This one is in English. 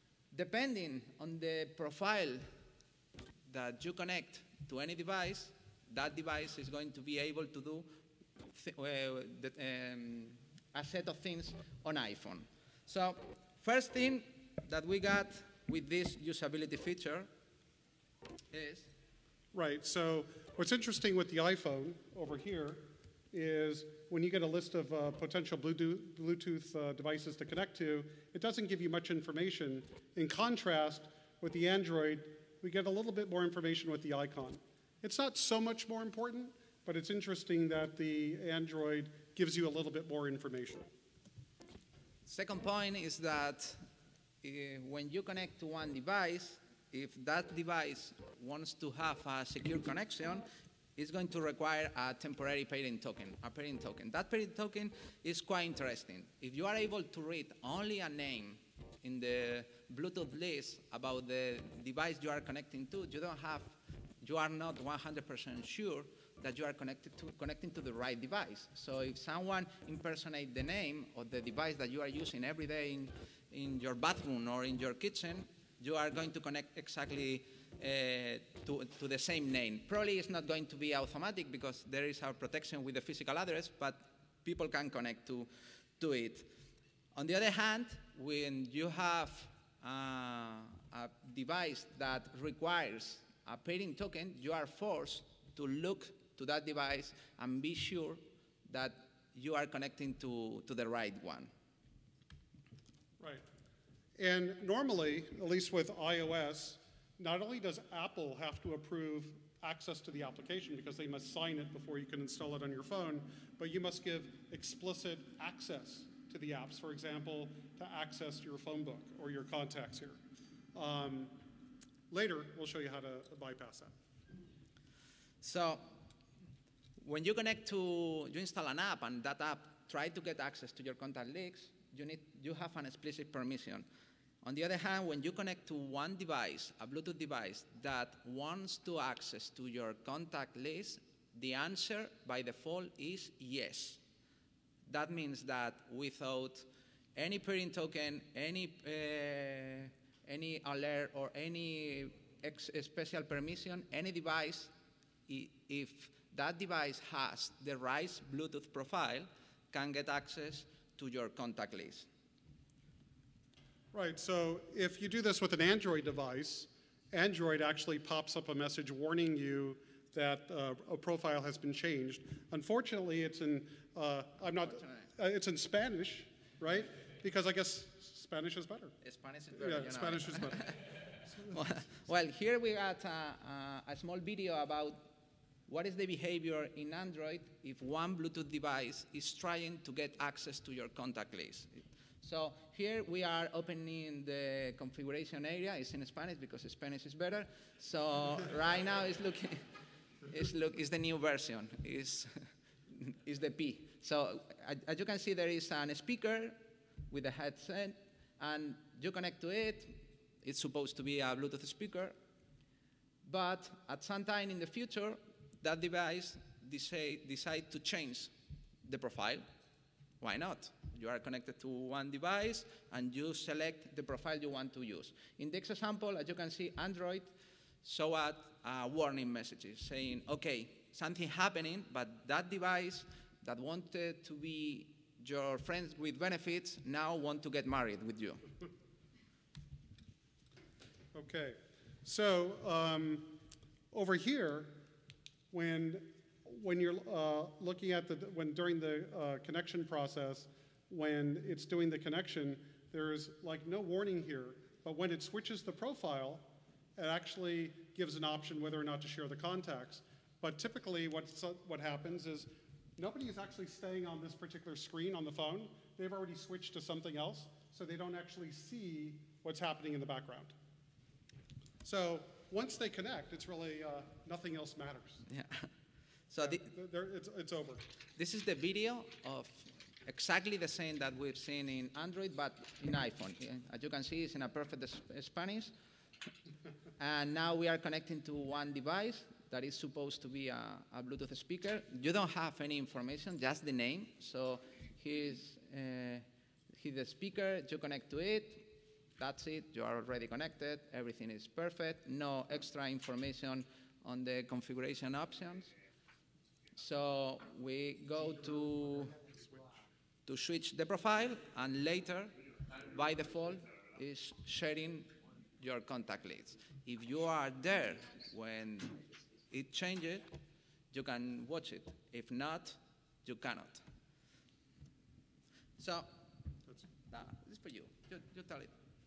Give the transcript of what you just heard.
depending on the profile that you connect to any device, that device is going to be able to do th- uh, the, um, a set of things on iPhone. So, first thing that we got with this usability feature is Right. So what's interesting with the iPhone over here is when you get a list of uh, potential Bluetooth, uh, devices to connect to, it doesn't give you much information. In contrast, with the Android, we get a little bit more information with the icon. It's not so much more important, but it's interesting that the Android gives you a little bit more information. Second point is that uh, when you connect to one device, if that device wants to have a secure connection, it's going to require a temporary pairing token, a pairing token. That pairing token is quite interesting. If you are able to read only a name in the Bluetooth list about the device you are connecting to, you don't have, you are not 100% sure that you are connected to, connecting to the right device. So if someone impersonate the name of the device that you are using every day in, in your bathroom or in your kitchen, you are going to connect exactly to, to the same name. Probably it's not going to be automatic because there is a protection with the physical address, but people can connect to, to it. On the other hand, when you have uh, a device that requires a pairing token, you are forced to look to that device and be sure that you are connecting to, to the right one. Right. And normally, at least with iOS, not only does Apple have to approve access to the application because they must sign it before you can install it on your phone, but you must give explicit access to the apps. For example, to access your phone book or your contacts here. Um, later, we'll show you how to bypass that. So when you connect to, you install an app and that app try to get access to your contact list, you, need, you have an explicit permission. On the other hand, when you connect to one device, a Bluetooth device, that wants to access to your contact list, the answer by default is yes. That means that without any pairing token, any, uh, any alert, or any special permission, any device, if that device has the right Bluetooth profile, can get access to your contact list. Right, so if you do this with an Android device, Android actually pops up a message warning you that uh, a profile has been changed. Unfortunately, it's in, uh, I'm not, uh, it's in Spanish, right? Because I guess Spanish is better. Spanish is better, Yeah, you know. Spanish is better. well, well, here we got a, a, a small video about what is the behavior in Android if one Bluetooth device is trying to get access to your contact list. So here we are opening the configuration area. It's in Spanish because Spanish is better. So right now it's looking, it's look, it's the new version. It's, it's the P. So as- as you can see, there is an speaker with a headset, and you connect to it. It's supposed to be a Bluetooth speaker, but at some time in the future, that device decide, decide to change the profile. Why not? You are connected to one device and you select the profile you want to use. In this example, as you can see, Android show us uh, warning messages saying, okay, something happening, but that device that wanted to be your friends with benefits now want to get married with you. Okay, so um, over here, when when you're uh, looking at the when during the uh, connection process, when it's doing the connection, there's like no warning here. But when it switches the profile, it actually gives an option whether or not to share the contacts. But typically, what's, what happens is nobody is actually staying on this particular screen on the phone. They've already switched to something else, so they don't actually see what's happening in the background. So once they connect, it's really uh, nothing else matters. Yeah. So the, There- it's, it's over. this is the video of exactly the same that we've seen in Android, but in iPhone. As you can see, it's in a perfect Spanish. and now we are connecting to one device that is supposed to be a, a Bluetooth speaker. You don't have any information, just the name. So here's, uh, here's the speaker, you connect to it, that's it, you are already connected, everything is perfect, no extra information on the configuration options. So we go to, to switch the profile, and later, by default, is sharing your contact list. If you are there when it changes, you can watch it. If not, you cannot. So, uh, this is for you. You, you tell it.